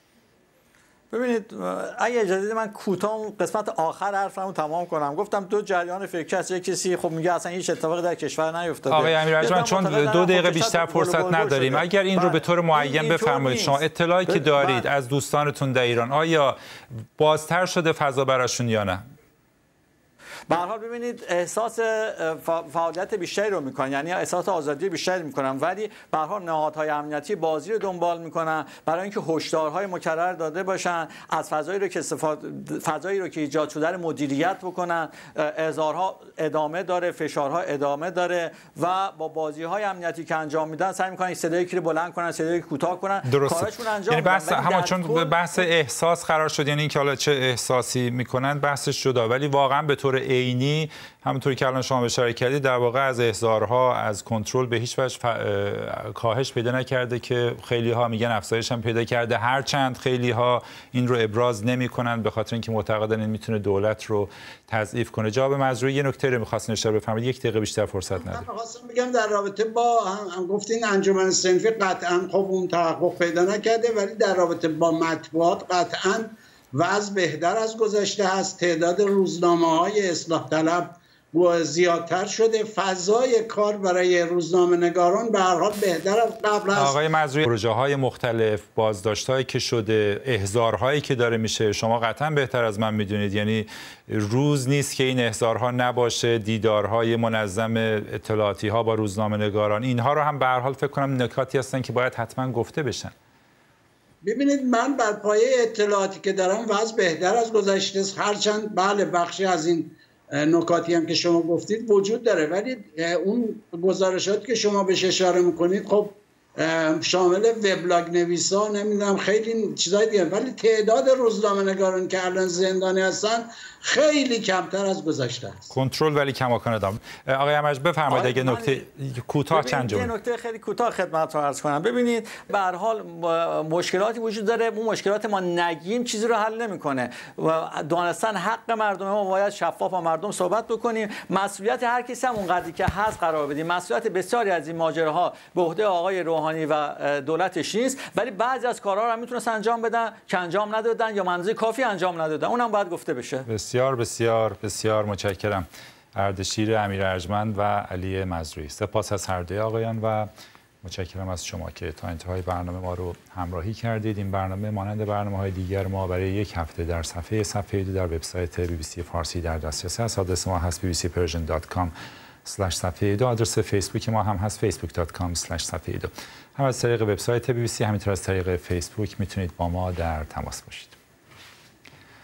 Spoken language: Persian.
ببینید اگه اجازه من کوتاه قسمت آخر حرفمو تمام کنم. گفتم دو جریان فکری هست یک کسی خب میگه اصلا هیچ اتفاقی در کشور نیفتاده. آقای امیر چون دو دقیقه بیشتر فرصت نداریم. اگر این رو به طور بله. معین بفرمایید شما اطلاعی که دارید بله. از دوستانتون در ایران آیا بازتر شده فضا براشون یا نه؟ به حال ببینید احساس فعالیت بیشتری رو می‌کنن. یعنی احساس آزادی بیشتری می‌کنن. ولی به حال نهادهای امنیتی بازی رو دنبال می‌کنن برای اینکه هشدارهای مکرر داده باشن از فضایی رو که فضایی رو که ایجاد شده مدیریت بکنن. اظهارها ادامه داره فشارها ادامه داره و با بازی های امنیتی که انجام میدن سعی می‌کنن صدای کی بلند کنن صدای کوتاه کنن. کارشون انجام یعنی بحث همون چون بحث احساس قرار شد یعنی اینکه حالا چه احساسی می‌کنن بحثش جدا. ولی واقعا به طور عینی همونطوری که الان شما اشاره کردید در واقع از احضارها از کنترل به هیچ وجه کاهش پیدا نکرده که خیلی ها میگن افزایش هم پیدا کرده. هر چند خیلی ها این رو ابراز نمی‌کنن به خاطر اینکه معتقدن این می‌تونه دولت رو تضعیف کنه. جواب مزروی یه نکته رو می‌خواستین اشاره بفرمایید. یک دقیقه بیشتر فرصت نداره من خواستم بگم در رابطه با هم گفتین انجمن صنفی قطعا خب اون تحقق پیدا نکرده ولی در رابطه با مطبوعات قطعا وضع بهتر از گذشته هست. تعداد روزنامه های اصلاح طلب زیادتر شده. فضای کار برای روزنامه نگاران به هر حال بهتر از قبل است. آقای مزروی پروژه های مختلف بازداشت هایی که شده احزارهایی که داره میشه. شما قطعا بهتر از من می‌دونید. یعنی روز نیست که این احزارها نباشه. دیدارهای منظم اطلاعاتی ها با روزنامه نگاران. اینها رو هم به هر حال فکر کنم نکاتی هستن که باید حتما گفته بشن. ببینید من بر پایه اطلاعاتی که دارم وضع بهتر از گذشته است. هرچند بله بخشی از این نکاتی هم که شما گفتید وجود داره. ولی اون گزارشات که شما بهش اشاره می‌کنید خب شامل وبلاگ نویسا نمی‌دونم خیلی چیزای دیگه. ولی تعداد روزنامه نگاران که الان زندانی هستن خیلی کمتر از گذشته است. کنترل ولی کماکان دام آقای امج بفرمایید اگه نکته کوتاه چند جمله. نکته خیلی کوتاه خدمت رو عرض کنم. ببینید به هر حال مشکلاتی وجود داره. اون مشکلات ما نگیم چیزی رو حل نمی‌کنه. و دانستن حق مردم ما باید شفاف با مردم صحبت بکنیم. مسئولیت هر کسی هم اونقدری که هست قرار بدیم. مسئولیت بسیاری از این ماجراها به عهده آقای روحانی و دولتش نیست. ولی بعضی از کارها رو هم می‌تونست انجام بدن که انجام ندادن یا منظور کافی انجام ندادن. اونم باید گفته بشه. بسیار بسیار بسیار متشکرم. اردشیر امیر ارجمند و علی مزروی سپاس از هر دوی آقایان و متشکرم از شما که تا انتهای برنامه ما رو همراهی کردید. این برنامه مانند برنامه های دیگر ما برای یک هفته در صفحه صفحه دو در وبسایت بی بی سی فارسی در دسترس است. آدرس ما هست bbcpersian.com صفحه دو. آدرس فیسبوک ما هم هست facebook.com صفحه دو. هم از طریق وبسایت بی بی سی همینطور از طریق فیسبوک می‌تونید با ما در تماس باشید.